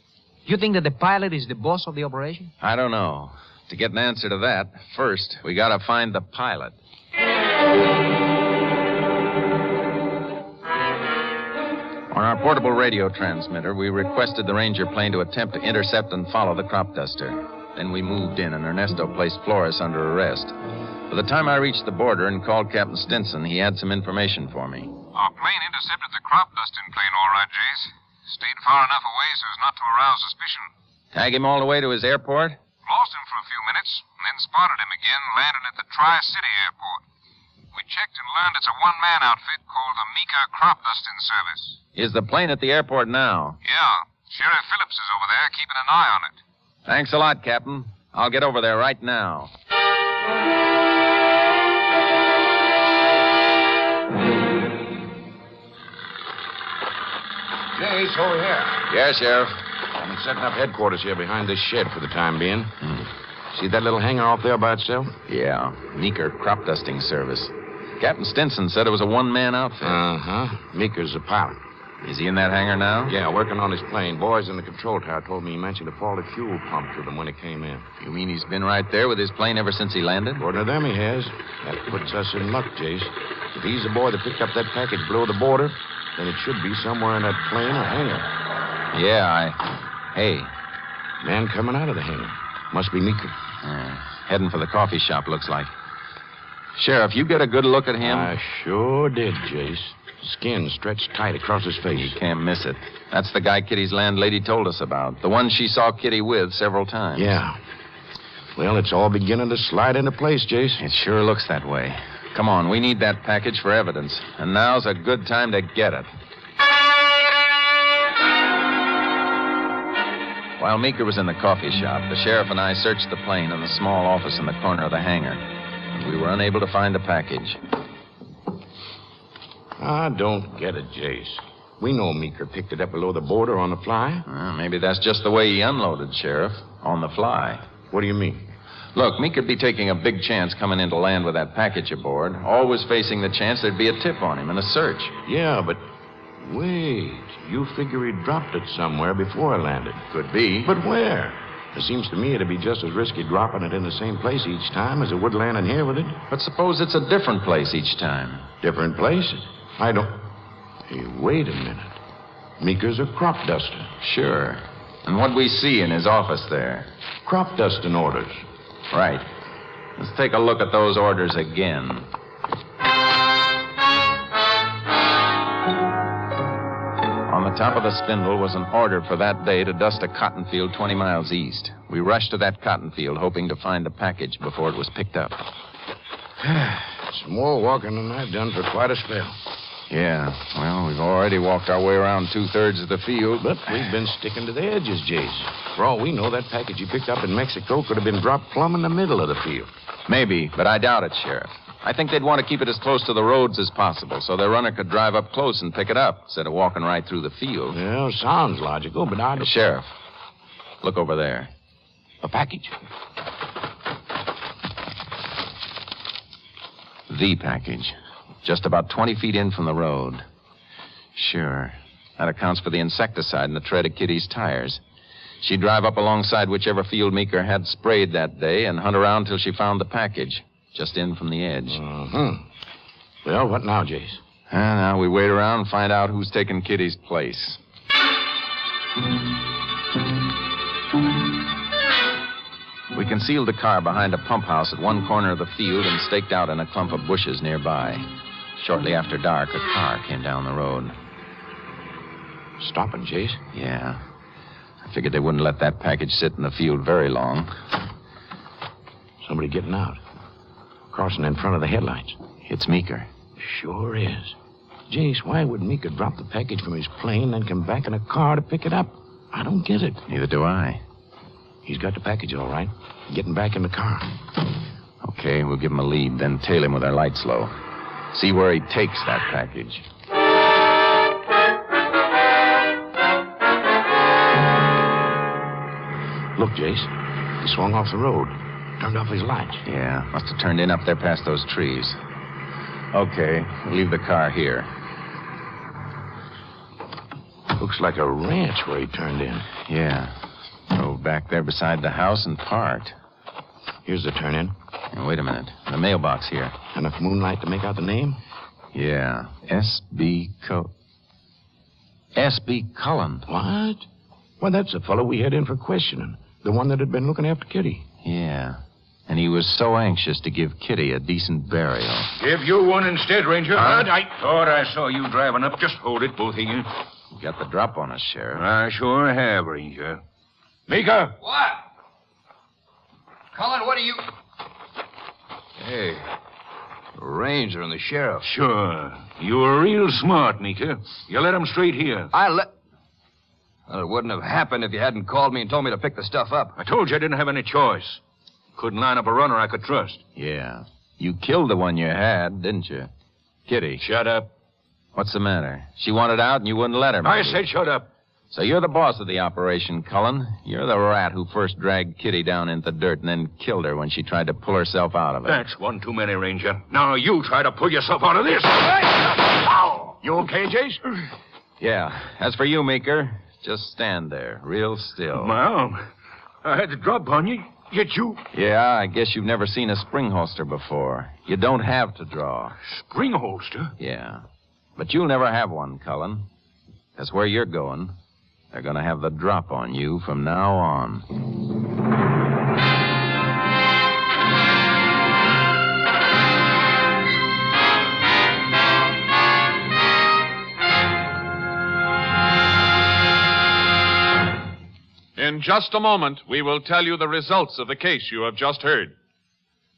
You think that the pilot is the boss of the operation? I don't know. To get an answer to that, first, we gotta find the pilot. On our portable radio transmitter, we requested the ranger plane to attempt to intercept and follow the crop duster. Then we moved in, and Ernesto placed Flores under arrest. By the time I reached the border and called Captain Stinson, he had some information for me. Oh, Our plane intercepted the crop dusting plane, all right, Jace. Stayed far enough away so as not to arouse suspicion. Tag him all the way to his airport? Lost him for a few minutes, and then spotted him again, landing at the Tri City airport. We checked and learned it's a one man outfit called the Meeker Crop Dusting Service. Is the plane at the airport now? Yeah. Sheriff Phillips is over there keeping an eye on it. Thanks a lot, Captain. I'll get over there right now. Jace, over here. Yeah, Sheriff. I'm setting up headquarters here behind this shed for the time being. See that little hangar off there by itself? Yeah, Meeker Crop Dusting Service. Captain Stinson said it was a one man outfit. Uh huh. Meeker's a pilot. Is he in that hangar now? Yeah, working on his plane. Boys in the control tower told me he mentioned a faulty fuel pump to them when he came in. You mean he's been right there with his plane ever since he landed? According to them, he has. That puts us in luck, Jace. If he's the boy that picked up that package below the border, then it should be somewhere in that plane or hangar. Yeah, I. Hey, Man coming out of the hangar. Must be Meeker. uh, heading for the coffee shop, looks like. Sheriff, you get a good look at him? I sure did, Jace. Skin stretched tight across his face. You can't miss it. That's the guy Kitty's landlady told us about. The one she saw Kitty with several times. Yeah. Well, it's all beginning to slide into place, Jace. It sure looks that way. Come on, we need that package for evidence. And now's a good time to get it. While Meeker was in the coffee shop, the sheriff and I searched the plane and the small office in the corner of the hangar. And we were unable to find the package. I don't get it, Jace. We know Meeker picked it up below the border on the fly. Well, maybe that's just the way he unloaded, Sheriff. On the fly. What do you mean? Look, Meek could be taking a big chance coming into land with that package aboard, always facing the chance there'd be a tip on him and a search. Yeah, but wait. You figure he dropped it somewhere before it landed. Could be. But where? It seems to me it'd be just as risky dropping it in the same place each time as it would landing here with it. But suppose it's a different place each time. Different places. I don't. Hey, wait a minute. Meeker's a crop duster. Sure. And what we see in his office there. Crop dusting orders. Right. Let's take a look at those orders again. On the top of the spindle was an order for that day to dust a cotton field 20 miles east. We rushed to that cotton field, hoping to find the package before it was picked up. It's more walking than I've done for quite a spell. Yeah, well, we've already walked our way around two thirds of the field, But we've been sticking to the edges, Jace. For all we know, that package you picked up in Mexico could have been dropped plumb in the middle of the field. Maybe, but I doubt it, Sheriff. I think they'd want to keep it as close to the roads as possible so their runner could drive up close and pick it up instead of walking right through the field. Well, sounds logical, but I Hey. Sheriff, look over there. A package? The package. Just about 20 feet in from the road. Sure. That accounts for the insecticide in the tread of Kitty's tires. She'd drive up alongside whichever field Meeker had sprayed that day and hunt around till she found the package, just in from the edge. Uh-huh. Well, what now, Jace? And now we wait around and find out who's taking Kitty's place. We concealed the car behind a pump house at one corner of the field and staked out in a clump of bushes nearby. Shortly after dark, a car came down the road. Stopping, Jace. Yeah. I figured they wouldn't let that package sit in the field very long. Somebody getting out. Crossing in front of the headlights. It's Meeker. Sure is. Jace, why would Meeker drop the package from his plane and come back in a car to pick it up? I don't get it. Neither do I. He's got the package all right. Getting back in the car. Okay, we'll give him a lead, then tail him with our lights low. See where he takes that package. Look, Jace. He swung off the road. Turned off his lights. Yeah, must have turned in up there past those trees. Okay, we'll leave the car here. Looks like a ranch where he turned in. Yeah. Drove back there beside the house and parked. Here's the turn in. Now, wait a minute. The mailbox here. Enough moonlight to make out the name? Yeah. S.B. Co. S.B. Cullen. What? Why, that's the fellow we had in for questioning. The one that had been looking after Kitty. Yeah. And he was so anxious to give Kitty a decent burial. Give you one instead, Ranger. Huh? I thought I saw you driving up. Just hold it, both of you. You got the drop on us, Sheriff. I sure have, Ranger. Meeker! What? Cullen, what are you. Hey, Ranger and the sheriff. Sure. You were real smart, Meeker. You let 'em straight here. I let. Well, it wouldn't have happened if you hadn't called me and told me to pick the stuff up. I told you I didn't have any choice. Couldn't line up a runner I could trust. Yeah. You killed the one you had, didn't you? Kitty. Shut up. What's the matter? She wanted out and you wouldn't let her. I maybe. said shut up. So you're the boss of the operation, Cullen. You're the rat who first dragged Kitty down into the dirt and then killed her when she tried to pull herself out of it. That's one too many, Ranger. Now you try to pull yourself out of this. You okay, Jace? Yeah. As for you, Meeker, just stand there, real still. Well, I had to drop on you. Yet you. Yeah, I guess you've never seen a spring holster before. You don't have to draw. Spring holster? Yeah. But you'll never have one, Cullen. That's where you're going. They're going to have the drop on you from now on. In just a moment, we will tell you the results of the case you have just heard.